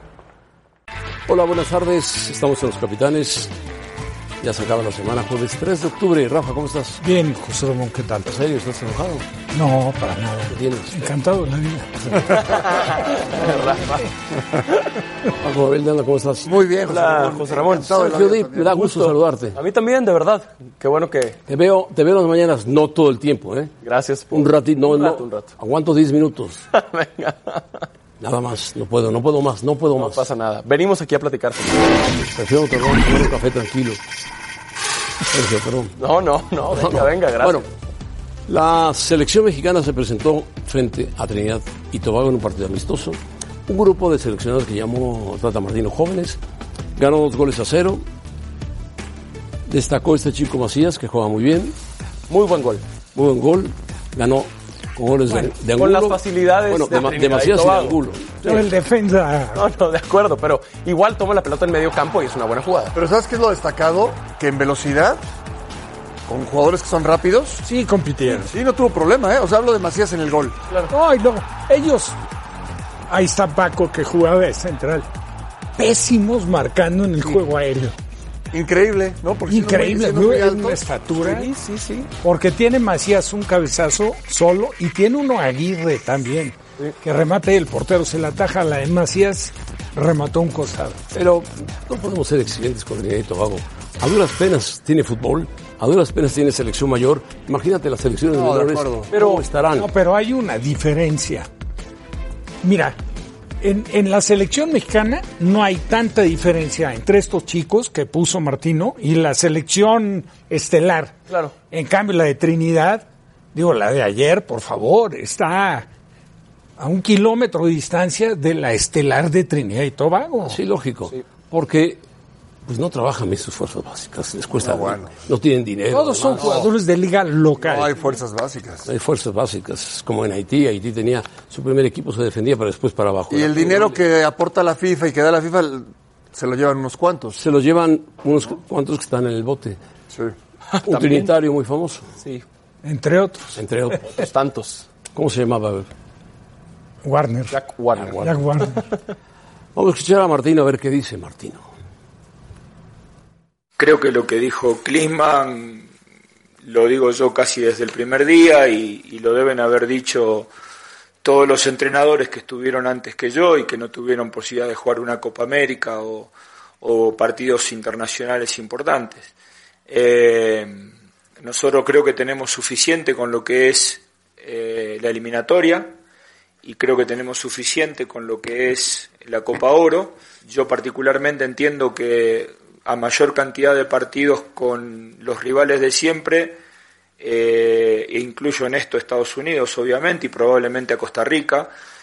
Hola, buenas tardes. Estamos en Los Capitanes. Ya se acaba la semana, jueves 3 de octubre. Rafa, ¿cómo estás? Bien, José Ramón, ¿qué tal? ¿En serio? ¿Estás enojado? No, para nada. ¿Qué tienes? Encantado de la vida. Paco Abel de Anda, ¿cómo estás? Muy bien, José Hola, Ramón. José Ramón. Sergio Dip, me da gusto saludarte. A mí también, de verdad. Qué bueno que. Te veo, te veo en las mañanas, no todo el tiempo, ¿eh? Gracias. por- Un ratito, no, Un no. rato, un rato. Aguanto 10 minutos. Venga, Nada más, no puedo, no puedo más, no puedo no más. pasa nada. Venimos aquí a platicar. Prefiero tomar tomar un café tranquilo. Sergio, perdón. No, no, no. Venga, venga, gracias. Bueno, la selección mexicana se presentó frente a Trinidad y Tobago en un partido amistoso. Un grupo de seleccionados que llamó Tata Martino Jóvenes ganó dos goles a cero. Destacó este chico Macías, que juega muy bien, muy buen gol. muy buen gol. Ganó con goles de, de con Angulo. las facilidades Bueno, de de, Ma- de Trinidad y Macías y de Tobago. Angulo. No, el defensa. No, no, de acuerdo, pero igual toma la pelota en medio campo y es una buena jugada. Pero ¿sabes qué es lo destacado? Que en velocidad, con jugadores que son rápidos, Sí, compitieron. sí no tuvo problema, ¿eh? O sea, hablo de Macías en el gol. Ay, no. Ellos. Ahí está Paco que jugaba de central. Pésimos marcando en el juego aéreo. Increíble, ¿no? Porque si no, Increíble, si no, ¿no? muy Es alto. una estatura. Sí, sí, sí. Porque tiene Macías un cabezazo solo y tiene uno Aguirre también. Que remate el portero, se la ataja la de Macías, remató un costado. Pero no podemos ser exigentes con Trinidad y Tobago. A duras penas tiene fútbol, a duras penas tiene selección mayor. Imagínate las selecciones No, de menores. acuerdo. Pero estarán. No, pero hay una diferencia. Mira, en, en la selección mexicana no hay tanta diferencia entre estos chicos que puso Martino y la selección estelar. Claro. En cambio, la de Trinidad, digo, la de ayer, por favor, está a un kilómetro de distancia de la estelar de Trinidad y Tobago. Sí, lógico. Porque pues no trabajan en sus fuerzas básicas, les cuesta. No, bueno. tienen dinero. Todos son además. jugadores de liga local. No hay fuerzas básicas. No Hay fuerzas básicas, como en Haití. Haití tenía su primer equipo, se defendía, pero después para abajo. Y el dinero que aporta la FIFA y que da la FIFA se lo llevan unos cuantos. Se lo llevan unos cu- cuantos que están en el bote. Sí. Un trinitario muy famoso, Sí, Entre otros, entre otros. los tantos. ¿Cómo se llamaba? Warner. Jack Warner. Jack Warner. Vamos a escuchar a Martino a ver qué dice Martino. Creo que lo que dijo Klinsmann lo digo yo casi desde el primer día y, y lo deben haber dicho todos los entrenadores que estuvieron antes que yo y que no tuvieron posibilidad de jugar una Copa América o, o partidos internacionales importantes. Eh, nosotros creo que tenemos suficiente con lo que es eh, la eliminatoria y creo que tenemos suficiente con lo que es la Copa Oro. Yo particularmente entiendo que a mayor cantidad de partidos con los rivales de siempre, eh, e incluyo en esto a Estados Unidos, obviamente, y probablemente a Costa Rica,